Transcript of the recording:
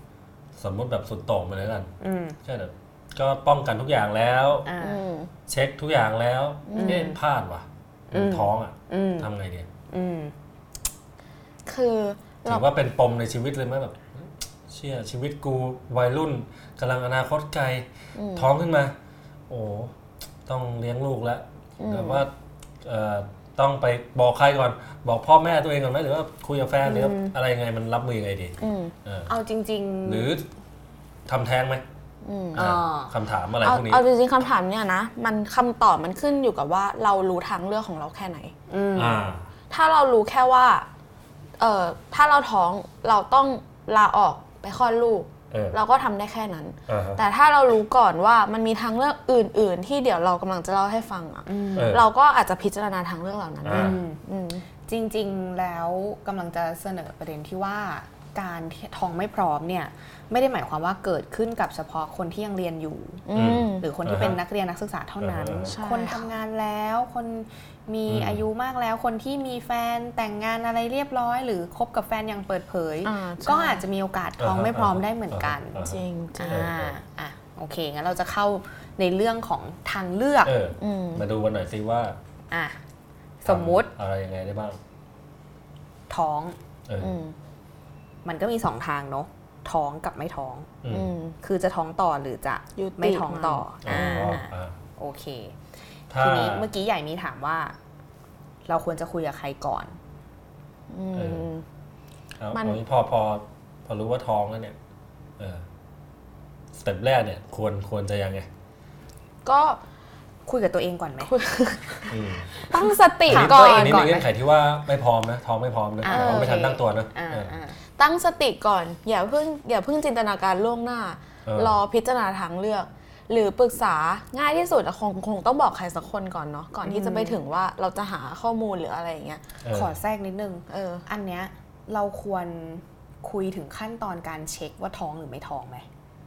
สมมติแบบสุดโต่งไปเลยละกัน อืม ใช่แบบก็ป้องกันทุกอย่างแล้ว อ่า อืม เช็คทุกอย่างแล้วเอ๊ะพลาดว่ะ อืม ท้องอ่ะ อืม ทำไงดี อืม คือ ถื เรา อว่าเป็นปมในชีวิตเลยไหมแบบ เชี่ยชีวิตกูวัยรุ่นกำลังอนาคตไกล ท้องขึ้นมา โอ้ต้องเลี้ยงลูกแล้วหรือว่าเอ่อต้องไปบอกใครก่อน บอกพ่อแม่ตัวเองก่อนไหมหรือว่าคุยกับแฟนหรือว่าอะไรยังไงมันรับมือยังไงดี อืม เออ เอาจริง หรือทำแท้งไหม อืม อ่ะ อ่า คำถามอะไร เอา พวกนี้ เอาจริงๆคำถามเนี่ยนะ มันคำตอบมันขึ้นอยู่กับว่าเรารู้ทางเลือกของเราแค่ไหน ๆอืม อ่า ถ้าเรารู้แค่ว่า เอ่อ ถ้าเราท้องเราต้องลาออกไปคลอดลูก เออ เราก็ทำได้แค่นั้น อ่าฮะ แต่ถ้าเรารู้ก่อนว่ามันมีทางเลือกอื่น ๆ ที่เดี๋ยวเรากำลังจะเล่าให้ฟังอะ ออ เราก็อาจจะพิจารณาทางเลือกเหล่านั้น อ่า อืม อืม จริงๆ แล้วกำลังจะเสนอประเด็นที่ว่าการที่ท้องไม่พร้อมเนี่ยไม่ได้หมายความว่าเกิดขึ้นกับเฉพาะคนที่ยังเรียนอยู่ อืม หรือคนที่ อ่าฮะ เป็นนักเรียนนักศึกษาเท่านั้น อ่าฮะ ใช่ คนทำงานแล้วคนมี อืม อายุมากแล้ว คนที่มีแฟนแต่งงานอะไรเรียบร้อย หรือคบกับแฟนอย่างเปิดเผย อ่าใช่ ก็อาจจะมีโอกาสท้องไม่พร้อมได้เหมือนกัน อ่า จ ฮะ ริงจริง อ่าฮะ อ่าอ่ะโอเคงั้นเราจะเข้าในเรื่องของทางเลือก เออ อืม มาดูกันหน่อยสิว่า อ่ะสมมุติ ทำอะไรยังไงได้บ้าง ท้อง เอออ อืม มันก็มีสองทางเนาะท้องกับไม่ท้อง อืม อืม คือจะท้องต่อหรือจะ ยุติ ไม่ท้องต่อ อ๋อ อ่า อ่ะ โอเค ถ้า ทีนี้เมื่อกี้ใหญ่มีถามว่า เราควรจะคุยกับใครก่อน อื เอ ม อ เอา มัน เอางี้พอพอพอรู้ว่าท้องแล้วเนี่ยเออสเต็ปแรกเนี่ย ควรควรจะยังไง ก็ คุยกับตัวเองก่อนไหม อืม ตั้งสติ ถาม ก่อ ตัวเอน อัน ง นี้ ก่ ใน ไหม เงื่อนไขที่ว่าไม่พร้อมนะ ท้องไม่พร้อมนะ อ่า แต่ว่าไม่ทัน โอเค ตั้งตัวนะ อ่า เออ อ่า ตั้งสติก่อน อย่าเพิ่งอย่าเพิ่งจินตนาการล่วงหน้า เออ รอพิจารณาทางเลือก หรือปรึกษาง่ายที่สุดอะคงคงต้องบอกใครสักคนก่อนเนาะก่อนที่จะไปถึงว่าเราจะหาข้อมูลหรืออะไรอย่างเงี้ย เออ ขอแทรกนิดนึง เออ อันเนี้ยเราควรคุยถึงขั้นตอนการเช็คว่าท้องหรือไม่ท้องไหม